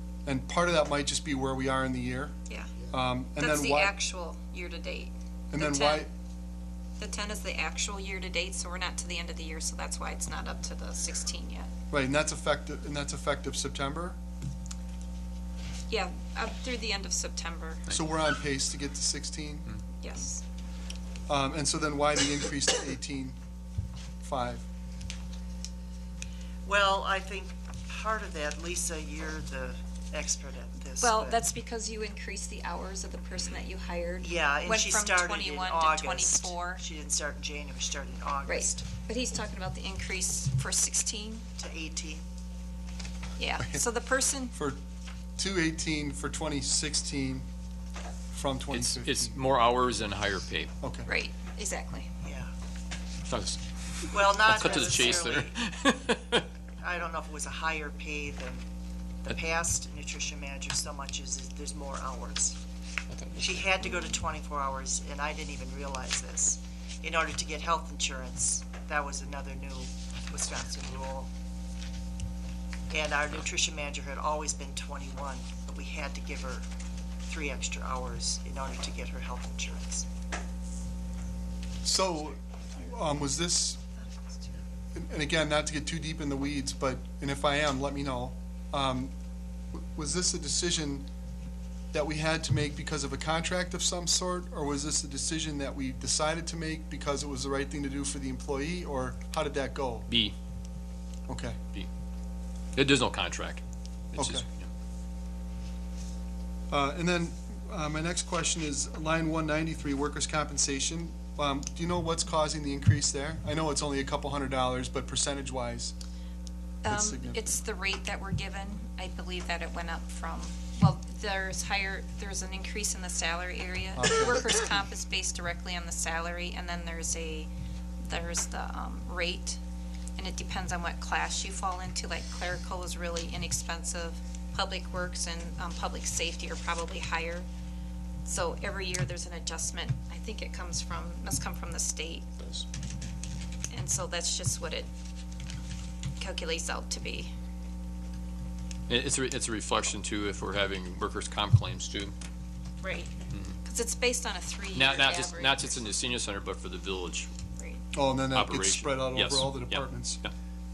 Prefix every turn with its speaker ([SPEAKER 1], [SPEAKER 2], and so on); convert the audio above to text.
[SPEAKER 1] And part of that might just be where we are in the year.
[SPEAKER 2] Yeah.
[SPEAKER 1] Um, and
[SPEAKER 2] That's
[SPEAKER 1] then
[SPEAKER 2] the
[SPEAKER 1] why,
[SPEAKER 2] actual year-to-date.
[SPEAKER 1] and
[SPEAKER 2] the
[SPEAKER 1] then
[SPEAKER 2] 10.
[SPEAKER 1] why,
[SPEAKER 2] The ten is the actual year-to-date, so we're not to the end of the year, so that's why it's not up to the sixteen yet.
[SPEAKER 1] right, and that's effective, and that's effective September.
[SPEAKER 2] Yeah, up through the end of September,
[SPEAKER 1] So we're on pace to get to sixteen.
[SPEAKER 2] yes.
[SPEAKER 1] Um, and so then why the increase to eighteen five?
[SPEAKER 3] Well, I think part of that, Lisa, you're the expert at this.
[SPEAKER 2] Well,
[SPEAKER 3] but-
[SPEAKER 2] that's because you increased the hours of the person that you hired.
[SPEAKER 3] Yeah, and
[SPEAKER 2] Went
[SPEAKER 3] she
[SPEAKER 2] from
[SPEAKER 3] started in
[SPEAKER 2] 21 to
[SPEAKER 3] August.
[SPEAKER 2] 24.
[SPEAKER 3] She didn't start in January, she started in August
[SPEAKER 2] Right, but he's talking about the increase for sixteen,
[SPEAKER 3] to 18.
[SPEAKER 2] yeah. So the person,
[SPEAKER 1] For two eighteen for twenty sixteen from twenty
[SPEAKER 4] It's,
[SPEAKER 1] fifteen.
[SPEAKER 4] it's more hours and higher pay.
[SPEAKER 1] Okay.
[SPEAKER 2] right, exactly.
[SPEAKER 3] Yeah.
[SPEAKER 4] That's-
[SPEAKER 3] Well,
[SPEAKER 4] I'll
[SPEAKER 3] not
[SPEAKER 4] cut to the chase there.
[SPEAKER 3] necessarily, I don't know if it was a higher pay than the past nutrition manager so much as is there's more hours. She had to go to 24 hours, and I didn't even realize this, in order to get health insurance. That was another new Wisconsin rule. And our nutrition manager had always been 21, but we had to give her three extra hours in order to get her health insurance.
[SPEAKER 1] So, um, was this, and- and again, not to get too deep in the weeds, but, and if I am, let me know. Um, w- was this a decision that we had to make because of a contract of some sort? Or was this a decision that we decided to make because it was the right thing to do for the employee? Or how did that go?
[SPEAKER 4] B,
[SPEAKER 1] Okay,
[SPEAKER 4] there's no contract. It's just-
[SPEAKER 1] Okay. uh, and then, uh, my next question is line one ninety-three, workers' compensation. Um, do you know what's causing the increase there? I know it's only a couple hundred dollars, but percentage-wise, That's
[SPEAKER 2] Um,
[SPEAKER 1] significant.
[SPEAKER 2] it's the rate that we're given. I believe that it went up from, well, there's higher, there's an increase in the salary area.
[SPEAKER 1] Okay.
[SPEAKER 2] Workers' comp is based directly on the salary, and then there's a, there's the, um, rate. And it depends on what class you fall into, like clerical is really inexpensive. Public works and, um, public safety are probably higher. So every year there's an adjustment. I think it comes from, must come from the state. And so that's just what it calculates out to be.
[SPEAKER 4] It- It's, a re- it's a reflection too, if we're having workers' comp claims too.
[SPEAKER 2] Right. Because it's based on a three-year
[SPEAKER 4] Not,
[SPEAKER 2] average.
[SPEAKER 4] not just, not just in the senior center, but for the village.
[SPEAKER 2] Right.
[SPEAKER 1] oh, and then that
[SPEAKER 4] Operation.
[SPEAKER 1] gets spread out
[SPEAKER 4] Yes.
[SPEAKER 1] over all the
[SPEAKER 4] Yep.
[SPEAKER 1] departments.
[SPEAKER 4] Yeah.